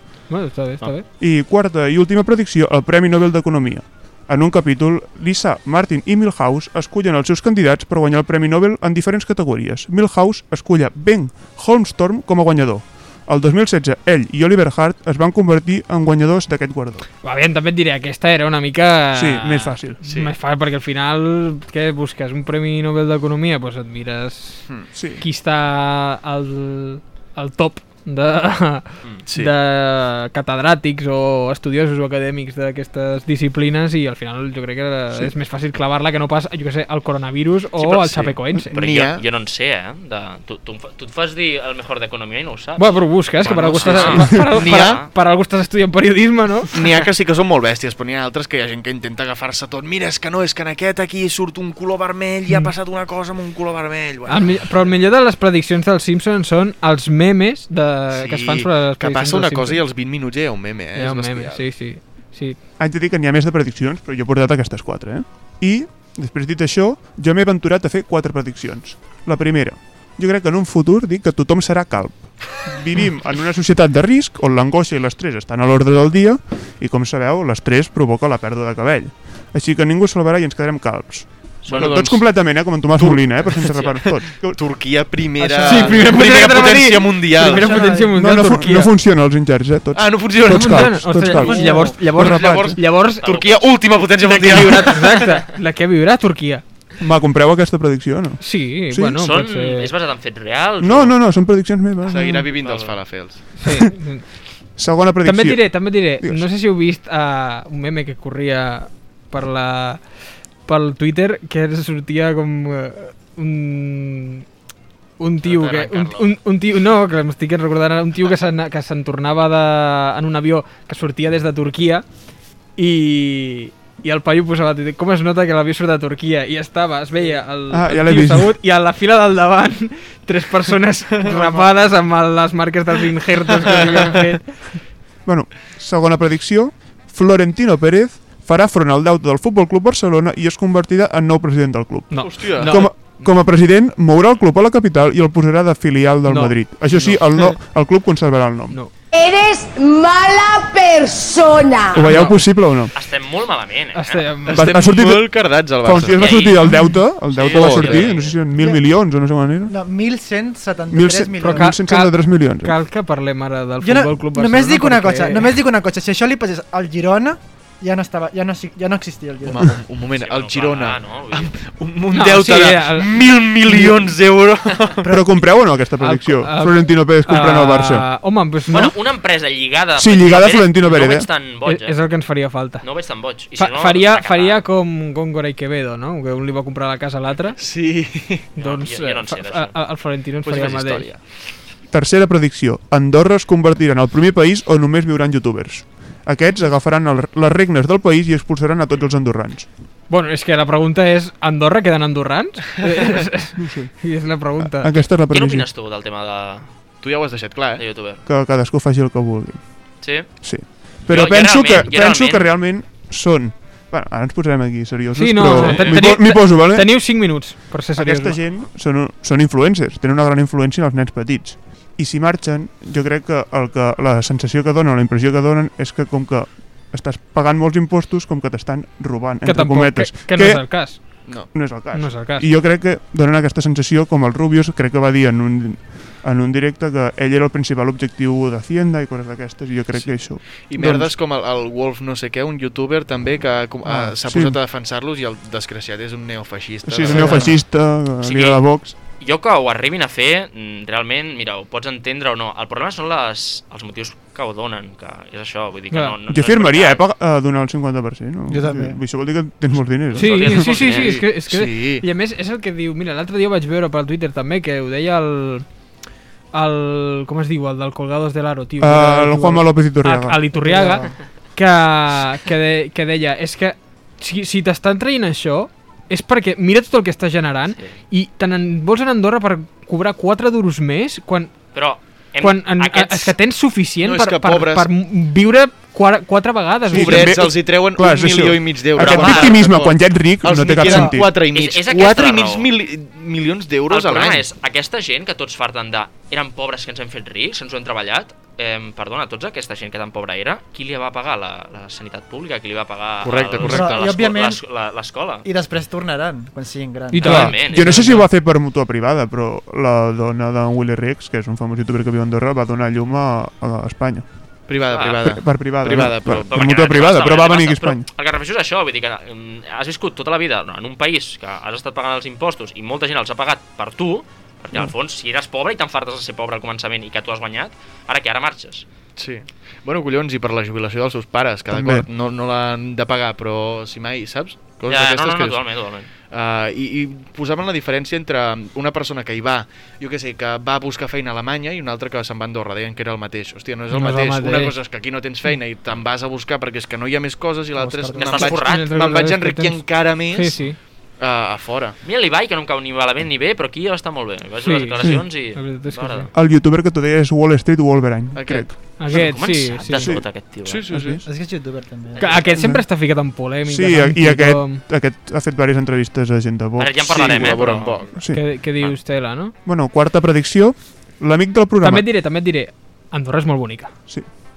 Bueno, està Ah. bé, està bé. I quarta i última predicció, el Premi Nobel d'Economia. En un capítol, Lisa, Martin i Milhouse escullen els seus candidats per guanyar el Premi Nobel en diferents categories. Milhouse esculla Ben Holmstorm com a guanyador. El 2016, ell i Oliver Hart es van convertir en guanyadors d'aquest guardó. Aviam, també et diré, aquesta era una mica... Sí, més fàcil. Sí. Més fàcil, perquè al final, què busques? Un Premi Nobel d'Economia? Doncs et mires sí. qui està al, al top de, sí. de catedràtics o estudiosos o acadèmics d'aquestes disciplines i al final jo crec que Sí. sí. és més fàcil clavar-la que no pas, jo què sé, al coronavirus o Sí, però al sí. chapecoense. Però jo, jo no en sé, eh? De, tu, tu, em fa- tu et fas dir el mejor d'economia i no ho saps. Bueno, però ho busques, que per algú, sí, estàs, sí. per, per, N'hi per, ha. per algú estàs estudiant periodisme, no? N'hi ha que sí que són molt bèsties, però n'hi ha altres que hi ha gent que intenta agafar-se tot. Mira, és que no, és que en aquest aquí surt un color vermell i ha passat una cosa amb un color vermell. Bueno. El, mi- però el millor de les prediccions dels Simpsons són els memes de, sí, Ah, eh, que es fan sobre les que prediccions passa una dels cosa i Simpsons. als 20 minuts ja hi ha un meme, eh? Hi ha És un meme, bestial. sí, Eh, sí. sí. Haig de dir que n'hi ha més de prediccions, però jo he portat aquestes quatre, eh? I, després dit això, jo m'he aventurat a fer quatre prediccions. La primera, jo crec que en un futur dic que tothom serà calb. Vivim en una societat de risc on l'angoixa i l'estrès estan a l'ordre del dia i, com sabeu, l'estrès provoca la pèrdua de cabell. Així que ningú es salvarà i ens quedarem calbs. Bueno, Bueno, tots doncs- completament, eh? Com en Tomàs Tur- Molina, eh? Per sense reparar tots. Turquia, primera, Això- Sí, primera potència que primera anava a dir. potència mundial. Primera potència mundial, No, no, fu- Turquia. no funciona els ingerts, eh? Tots, Ah, no funciona. Tots calbs, Ostres, tots calbs. Llavors, llavors, Tots rapats, eh? llavors, llavors, Turquia, última potència la que mundial. viurà, exacte, la que viurà Turquia. Va, compreu aquesta predicció, no? Sí, Sí? bueno, Són, pot ser... És basat en fets reals? No, no, no, són prediccions meves. Seguirà no, no. vivint dels falafels. Sí. Segona predicció. També et diré, també et diré, no sé si heu vist uh, un meme que corria per la pel Twitter que ens sortia com uh, un un tio que un, un, un tio, no, que m'estic recordant ara, un tio que se'n que se'n tornava de, en un avió que sortia des de Turquia i i el paio posava a Twitter, com es nota que l'avió surt de Turquia i estava, es veia el, Ah, ja el l'he tio vist. assegut i a la fila del davant tres persones rapades amb les marques dels injertos que li havien fet Bueno, segona predicció. Florentino Pérez farà front al deute del Futbol Club Barcelona i es convertirà en nou president del club. No. Hòstia. No. Com a, com a president, mourà el club a la capital i el posarà de filial del No. Madrid. Això sí, el, no, el club conservarà el nom. No. Eres mala persona. Ho veieu possible o no? Estem molt malament, eh? Estem, Va- ha sortit- Fa uns dies va sortir el deute, el deute Sí, va sí, sortir, sí. no sé si en mil milions o no sé quan era. No, 1.173 Mil cent- milions. però ca- 1.173 milions, eh? Cal que parlem ara del Jo Futbol no, Club Barcelona. només dic una perquè- cosa, només dic una cosa. Si això li passés al Girona, ja no, estava, ja no, si- ja no existia el Girona. Home, un, un moment, el Girona. Un, un No, sí, deute de el- mil milions d'euros. Però compreu o no aquesta predicció? el- Florentino Pérez comprant el Barça. Uh, home, doncs no. Bueno, una empresa lligada... a Sí, lligada a Florentino Pérez. Pérez, No ho veig tan boig, Eh, És, és el que ens faria falta. No ho veig tan boig. I si Fa, no, faria, s'ha faria com Góngora i Quevedo, no? Que un li va comprar la casa a l'altre. Sí. Doncs jo- jo no en sé, eh, fa- d'això. a- el Florentino ens Pues faria fes el mateix. història. Tercera predicció. Andorra es convertirà en el primer país on només viuran youtubers. Aquests agafaran el, les regnes del país i expulsaran a tots els andorrans. Bueno, és que la pregunta és, a Andorra queden andorrans? és, I és la pregunta. A- aquesta és la Què previsió. Quines tu del tema de... Tu ja ho has deixat clar, eh? De youtuber. Que cadascú faci el que vulgui. Sí? Sí. Però Jo- jo jo, penso, realment- que, jo penso realment- que realment són... Bueno, ara ens posarem aquí seriosos, Sí, no, però ten- m'hi teniu- po- m'hi poso, vale? Teniu 5 minuts per ser seriosos. Aquesta gent són, un- són influencers, tenen una gran influència en els nens petits. I si marxen, jo crec que, el que la sensació que donen, la impressió que donen, és que com que estàs pagant molts impostos, com que t'estan robant, Que entre tampoc- cometes. que- que no és el cas. No. No és el cas. No és el cas. I jo crec que donen aquesta sensació, com el Rubius, crec que va dir en un, en un directe que ell era el principal objectiu d'Hacienda i coses d'aquestes, i jo crec sí. que això... I merdes com el, el Wolf no sé què, un youtuber també que ha com- Doncs- Ah, ha- s'ha sí. posat a defensar-los i el desgraciat és un neofeixista. Doncs, Sí, és un neofeixista, O sí. sigui, de Vox... Jo que ho arribin a fer, mm, realment, mira, ho pots entendre o no. El problema són les, els motius que ho donen, que és això, vull dir que no... no jo firmaria, eh, pa- a donar el 50%. No? Jo també. Vull dir, Això vol dir que tens molts diners. Sí, eh? sí, sí, sí, sí, és que, és que sí. i a més és el que diu, mira, l'altre dia ho vaig veure pel Twitter també, que ho deia el el, com es diu, el del Colgados de l'Aro, tio. Eh, que era el Juanma López Iturriaga. Ah, l'Iturriaga, que, que, de, que deia, és que si, si t'estan traient això, és perquè mira tot el que està generant sí. i te n'en vols anar a Andorra per cobrar 4 duros més quan, Però hem- quan en, aquests- aquests... és que tens suficient No, és per, que per, pobres- per viure 4, 4 vegades. vull dir. Pobrets, els hi treuen Clar, un és això. milió i mig d'euros. Aquest Home, victimisme, tampoc. quan ja ets ric, Els no té ni cap queden sentit. Quatre i mig, És- és aquesta quatre i la mig raó. mil, milions d'euros El a problema l'any. és, aquesta gent que tots farten de eren pobres que ens hem fet rics, ens ho hem treballat, eh, perdona, tots aquesta gent que tan pobra era, qui li va pagar la, la sanitat pública, qui li va pagar Correcte, el- correcte. l'esco- I, òbviament- l'esco- la- l'escola? I després tornaran, quan siguin grans. Clar, jo no sé si ho va fer per mutua privada, però la dona d'en Willy Rex, que és un famós youtuber que viu a Andorra, va donar llum a, a Espanya. Ah. Privada, privada. Per, per privada. Privada, per, però- per, mutua privada, però va venir aquí a Espanya. El que refereixo és això, vull dir que mm, has viscut tota la vida en un país que has estat pagant els impostos i molta gent els ha pagat per tu, perquè Mm. al fons, si eres pobre i t'enfartes de ser pobre al començament i que tu has guanyat, ara que ara marxes. Sí. Bueno, collons, i per la jubilació dels seus pares, que També. d'acord, no, no l'han de pagar, però si mai, saps? Ja, no, d'aquestes no, no, dius. totalment, totalment. Uh, i, I posaven la diferència entre una persona que hi va, jo què sé, que va a buscar feina a Alemanya i una altra que se'n va a Andorra, deien que era el mateix. Hòstia, no és el, No és el mateix. Una mateix. cosa és que aquí no tens feina i te'n vas a buscar perquè és que no hi ha més coses i l'altra és Buscar-te. me'n Estàs forrat. vaig, me'n vaig enriquir Tens- encara més Sí, sí. Uh, a fora. Mira l'Ibai, que no em cau ni malament ni bé, però aquí està molt bé. Vaig Sí, sí, les declaracions sí. sí. La i... veritat és que m'agrada. El youtuber que tu deies Wall Street Wolverine, Aquest. crec. Aquest, Com sí, en sap sí. de tot, aquest tio, eh? Sí, sí, sí. És que és youtuber, també. Que aquest sempre està ficat en polèmica. Sí, amb i tothom. aquest, aquest ha fet diverses entrevistes a gent de Vox. Ara ja en parlarem, eh, col·labora però- amb Vox. Sí. Ah. Què, què dius, Tela, no? Bueno, quarta predicció. L'amic del programa... També et diré, també et diré, Andorra és molt bonica. Sí.